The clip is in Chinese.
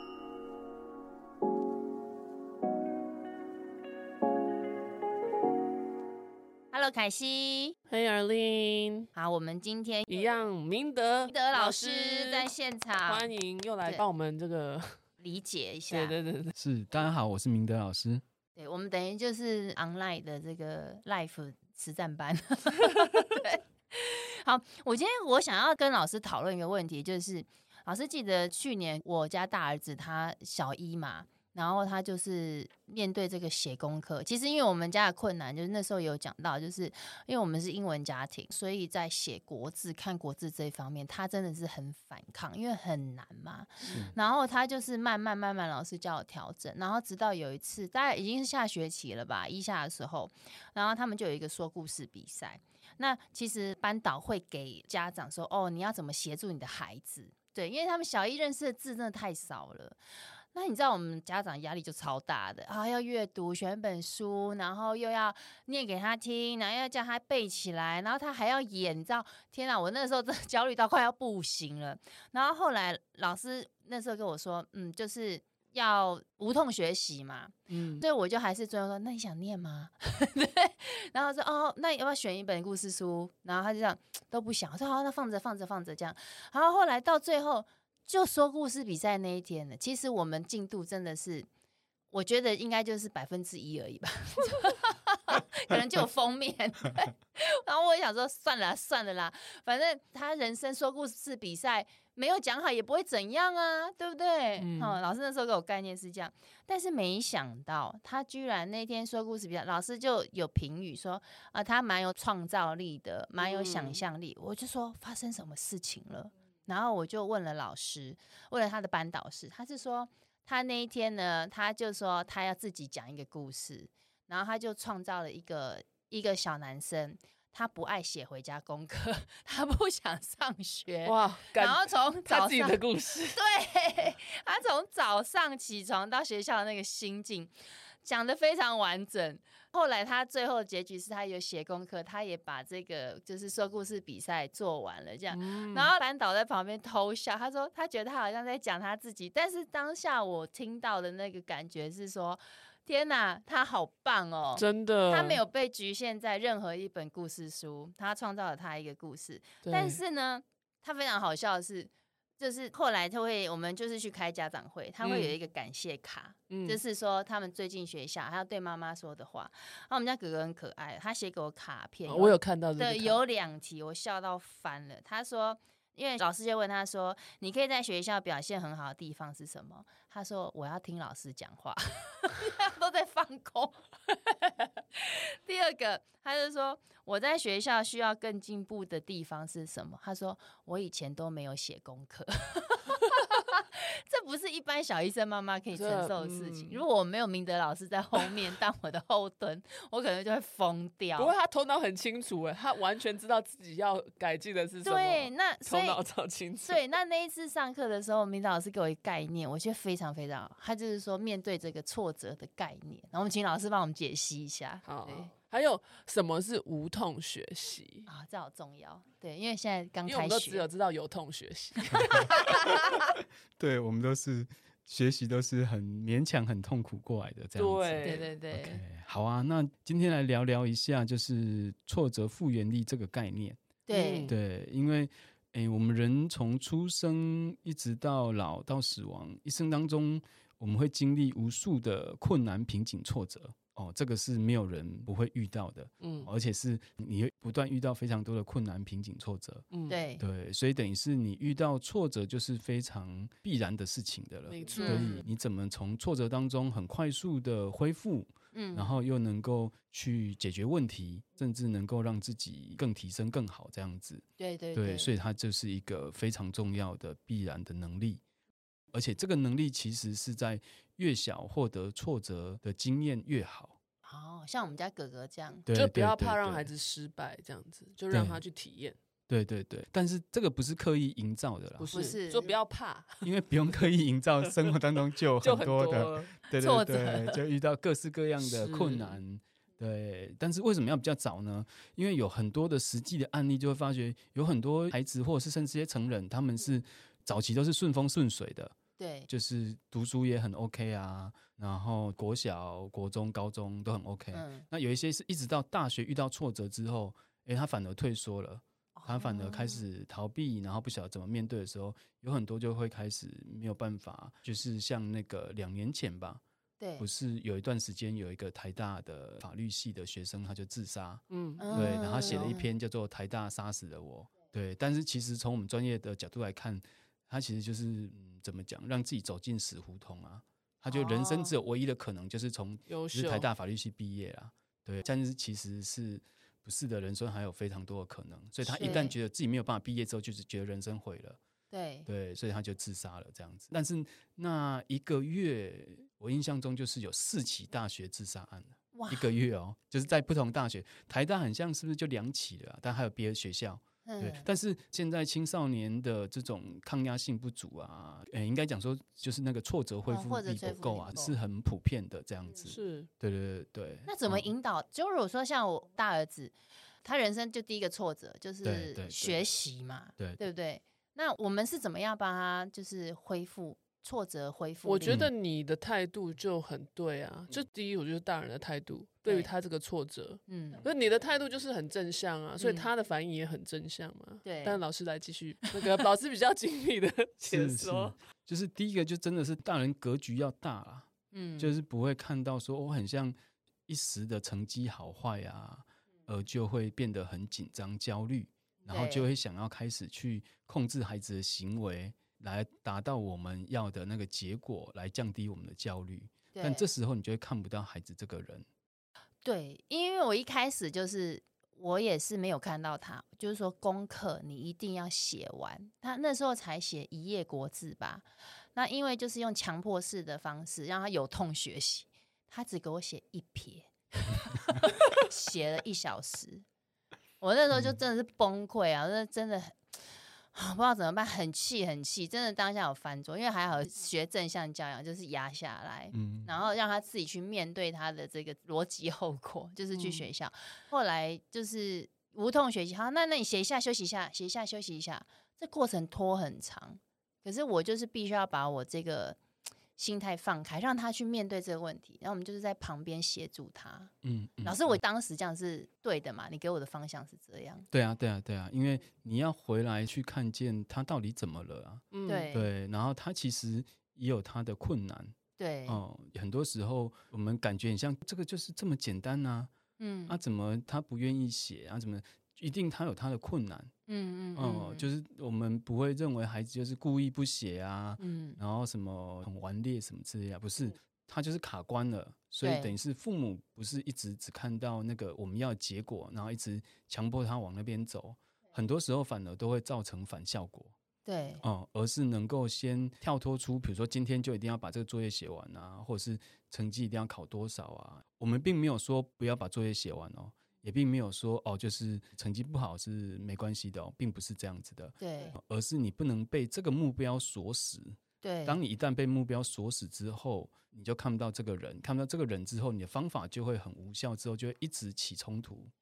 Hello，凯西。嘿，Arlene，好，我们今天一样，明德一德老师在现场，欢迎又来帮我们这个，理解一下。对对对对，是，大家好，我是明德老师。对我们等于就是 online 的这个 life 实战班。 对，好，我今天我想要跟老师讨论一个问题，就是老师记得去年我家大儿子他小一嘛，然后他就是面对这个写功课，其实因为我们家的困难，就是那时候有讲到，就是因为我们是英文家庭，所以在写国字、看国字这一方面，他真的是很反抗，因为很难嘛。然后他就是慢慢慢慢，老师叫我调整，然后直到有一次，大概已经是下学期了吧，一下的时候，然后他们就有一个说故事比赛。那其实班导会给家长说，哦，你要怎么协助你的孩子？对，因为他们小一认识的字真的太少了。那你知道我们家长压力就超大的啊，要阅读选一本书，然后又要念给他听，然后要叫他背起来，然后他还要演，你知道？天啊哪，我那时候真的焦虑到快要不行了。然后后来老师那时候跟我说，嗯，就是要无痛学习嘛，嗯，所以我就还是最后说，那你想念吗？ 对，然后说哦，那要不要选一本故事书？然后他就这样都不想，我说好，那放着放着放着这样。然后后来到最后就说故事比赛那一天了，其实我们进度真的是。我觉得应该就是百分之一而已吧，可能就有封面。 对然后我也想说，算了啦啊算了啦，反正他人生说故事比赛没有讲好也不会怎样啊，对不对？嗯哦，老师那时候给我概念是这样，但是没想到他居然那天说故事比赛，老师就有评语说啊、他蛮有创造力的，蛮有想象力。我就说发生什么事情了？然后我就问了老师，问了他的班导师，他是说他那一天呢，他就说他要自己讲一个故事，然后他就创造了一个一个小男生，他不爱写回家功课， 他不想上学，哇，然感后从他早自己上的 故事，对，他从早上起床到学校的那个心境讲的非常完整。后来他最后结局是他有写功课，他也把这个就是说故事比赛做完了这样。嗯然后班导在旁边偷笑，他说他觉得他好像在讲他自己，但是当下我听到的那个感觉是说，天哪，他好棒哦！真的，他没有被局限在任何一本故事书，他创造了他一个故事。对，但是呢，他非常好笑的是，就是后来他会，我们就是去开家长会，他会有一个感谢卡，嗯就是说他们最近学校还要对妈妈说的话。然后我们家哥哥很可爱，他写给我卡片，哦我有看到这个对，卡有两题我笑到翻了。他说，因为老师就问他说，你可以在学校表现很好的地方是什么？他说，我要听老师讲话， 他都在放空。 第二个，他就说我在学校需要更进步的地方是什么？他说我以前都没有写功课。 这不是一般小医生妈妈可以承受的事情。这嗯如果我没有明德老师在后面当我的后盾，我可能就会疯掉。不过他头脑很清楚哎，他完全知道自己要改进的是什么，对，，那所头以脑超清楚，所以那那一次上课的时候，明导老师给我一个概念，我觉得非常非常好。他就是说面对这个挫折的概念，然后我们请老师帮我们解析一下。好对。还有什么是无痛学习？啊，这好重要。对，因为现在刚因为我开们都只有学，知道有痛学 习，对，我们都是学习，都是很勉强、很痛苦过来的这样子。对对对对 OK，好啊，那今天来聊聊一下，就是挫折复原力这个概念。对嗯对，因为诶，我们人从出生一直到老到死亡，一生当中我们会经历无数的困难、瓶颈、挫折。哦，这个是没有人不会遇到的，嗯哦而且是你会不断遇到非常多的困难、瓶颈、挫折。嗯，对对，所以等于是你遇到挫折就是非常必然的事情的了。没错所，嗯以你怎么从挫折当中很快速的恢复，嗯然后又能够去解决问题，甚至能够让自己更提升更好这样子。对对对，所以以它就是一个非常重要的必然的能力。而且这个能力其实是在越小获得挫折的经验越好，哦，像我们家哥哥这样，对就不对要对怕让对孩子失败，这样子就让对他去体验，对对对，但是这个不是刻意营造的啦不，是是，就不要怕，因为不用刻意营造， 生活当中就有就很很多的了对挫对对，就遇到各式各样的是困难，对，但是为什么要比较早呢？因为有很多的实际的案例，就会发觉有很多孩子，或者是甚至一些成人，他们是早期都是顺风顺水的，对，就是读书也很 OK 啊，然后国小、国中、高中都很 OK。嗯，那有一些是一直到大学遇到挫折之后，诶，他反而退缩了，他反而开哦始逃避，然后不晓得怎么面对的时候，有很多就会开始没有办法，就是像那个两年前吧，对不，是有一段时间有一个台大的法律系的学生他就自杀，嗯，对，然后他写了一嗯篇叫做《台大杀死了我》，对，但是其实从我们专业的角度来看，他其实就是、嗯、怎么讲，让自己走进死胡同啊，他就人哦生只有唯一的可能就是从优就是秀，台大法律系毕业啊，对，但是其实是不是的人生还有非常多的可能，所以他一旦是觉得自己没有办法毕业之后，就是觉得人生毁了。对，对，所以他就自杀了这样子。但是那一个月，我印象中就是有四起大学自杀案了哇一个月哦，就是在不同大学，台大很像是不是就两起了啊、但还有别的学校。对，嗯但是现在青少年的这种抗压性不足啊，呃，应该讲说就是那个挫折恢哦复或者力恢不复够力啊，不够嗯是很普遍的这样子。是对对对对。那怎么嗯引导？就如果说像我大儿子，他人生就第一个挫折就对对是对学习嘛，对对不对？那我们是怎么样帮他就是恢复挫折恢复力？我嗯觉得你的态度就很对啊，就第一，我觉得大人的态度对于嗯对他这个挫折，嗯，可是你的态度就是很正向啊，所以嗯他的反应也很正向嘛。对但老师来继续那个老师比较精密的解是是说，，就是第一个就真的是大人格局要大啦、嗯，就是不会看到说我很像一时的成绩好坏啊，而就会变得很紧张焦虑，然后嗯对就会想要开始去控制孩子的行为，来达到我们要的那个结果，来降低我们的焦虑。但对这时候你就会看不到孩子这个人，对，因为我一开始就是我也是没有看到他，就是说功课你一定要写完，他那时候才写一页国字吧。那因为就是用强迫式的方式让他有痛学习，他只给我写一撇， 写了一小时，我那时候就嗯真的是崩溃啊，那真的很。啊不知道怎么办，很气很气，真的当下有翻桌，因为还好学正向教养，就是压下来，嗯，然后让他自己去面对他的这个逻辑后果，就是去嗯学校。后来就是无痛学习，好，那那你写一下，休息一下，写一下，休息一下，这过程拖很长。可是我就是必须要把我这个心态放开，让他去面对这个问题。然后我们就是在旁边协助他。嗯，嗯老师，我当时这样是对的嘛？你给我的方向是这样，对啊，对啊，对啊，因为你要回来去看见他到底怎么了啊，嗯，对对，然后他其实也有他的困难，对，哦，很多时候我们感觉很像这个就是这么简单呐、嗯啊怎么他不愿意写啊？怎么一定他有他的困难？嗯嗯哦、嗯，就是是我们不会认为孩子就是故意不写啊，嗯然后什么很顽劣什么之类的，啊不是，他就是卡关了。所以对等于是父母不是一直只看到那个我们要的结果，然后一直强迫他往那边走，很多时候反而都会造成反效果。对哦、而是能够先跳脱出，比如说今天就一定要把这个作业写完啊，或者是成绩一定要考多少啊。我们并没有说不要把作业写完哦，也并没有说哦，就是成绩不好是没关系的哦，并不是这样子的，对呃而是你不能被这个目标锁死。对，当你一旦被目标锁死之后，你就看不到这个人，看不到这个人之后，你的方法就会很无效，之后就会一直起冲突。